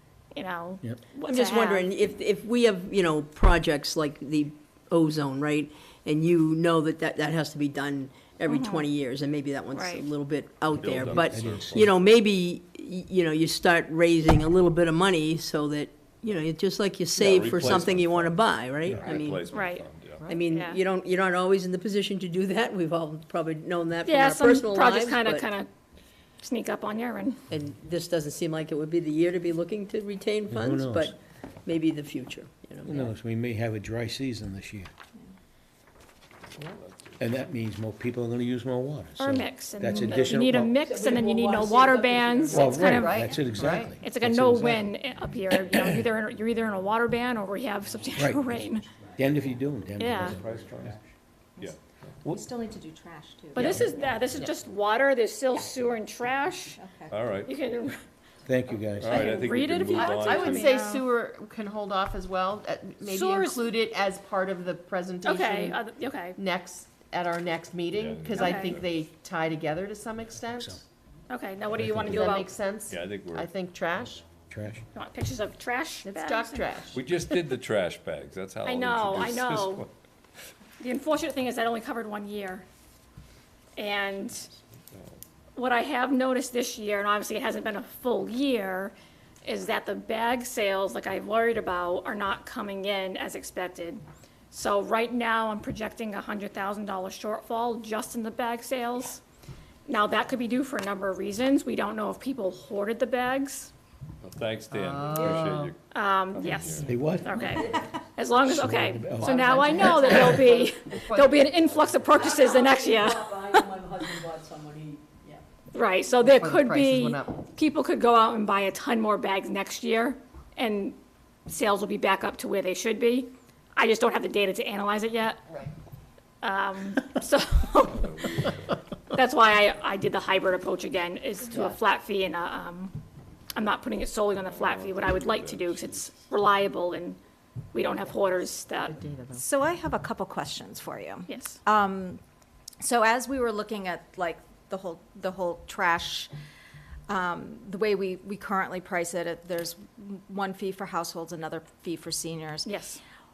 you know, Yep. what I'm to just have. wondering if, if we have, you know, projects like the ozone, right? And you know that that, that has to be done every 20 years, and maybe that one's a Mm-hmm. Right. little bit out there. Build up But, surplus. you know, maybe, y- you know, you start raising a little bit of money so that, you know, it's just like you save for something replacement you want to fund. buy, right? I mean, Replacement Right. fund, yeah. I mean, Yeah. you don't, you're not always in the position to do that. We've all probably known that from Yeah, our some personal lives. projects kind of, but- kind of sneak up on you and, And this doesn't seem like it would be the year to be looking to retain who funds, knows? but maybe the future, you know? Who knows, we may have a dry season this year. And that means more people are gonna use more water, so. or a mix. and That's then You additional- need a well- mix and then you need no water bans. Well, It's kind right, of, that's it, exactly. it's like a That's it, no-win up here. You know, either, you're either in a water ban or we have substantial Right. rain. exactly. Damned if you do, and damned if you Yeah. don't. Yeah. We still need to do trash too. But this is, yeah, this is just water, there's still sewer and trash. All right. You can, Thank you, guys. All right, I think we Read it can if you move want on to. I would say Yeah. sewer can hold off as well, uh, maybe Sewer's- include it as part of the okay, presentation other- okay, next, at our next meeting, Yeah, because I Okay. think they tie together to some extent. So. Does okay. Now what do you want to do that about, make sense? Yeah, I think we're- I think trash, Trash. you want pictures of trash it's bags? duck trash. We just did the trash bags, that's how. I I'll know, I introduce this know. one. The unfortunate thing is that only covered one year. And what I have noticed this year, and obviously it hasn't been a full year, is that the bag sales, like I worried about, are not coming in as expected. So right now, I'm projecting a hundred thousand dollar shortfall just in the bag sales. Now, that could be due for a number of reasons. We don't know if people hoarded the bags. Well, Thanks, Dan, appreciate you. Um, yes. They what? Okay, as long as, okay, Oh. so now I know that there'll be, there'll be an influx of purchases the next year. Right, so there Before the could prices be, went up. people could go out and buy a ton more bags next year, and sales will be back up to where they should be. I just don't have the data to analyze it yet. Right. Um, so, that's why I, I did the hybrid approach again, is to a flat fee and a, um, I'm not putting it solely on the flat fee, what I would like to do, because it's reliable and we don't have hoarders that, Mm-hmm. So I have a couple questions for you. yes. So as we were looking at like the whole, the whole trash, um, the way we, we currently price it, it, there's one fee for households, another fee for seniors. Yes.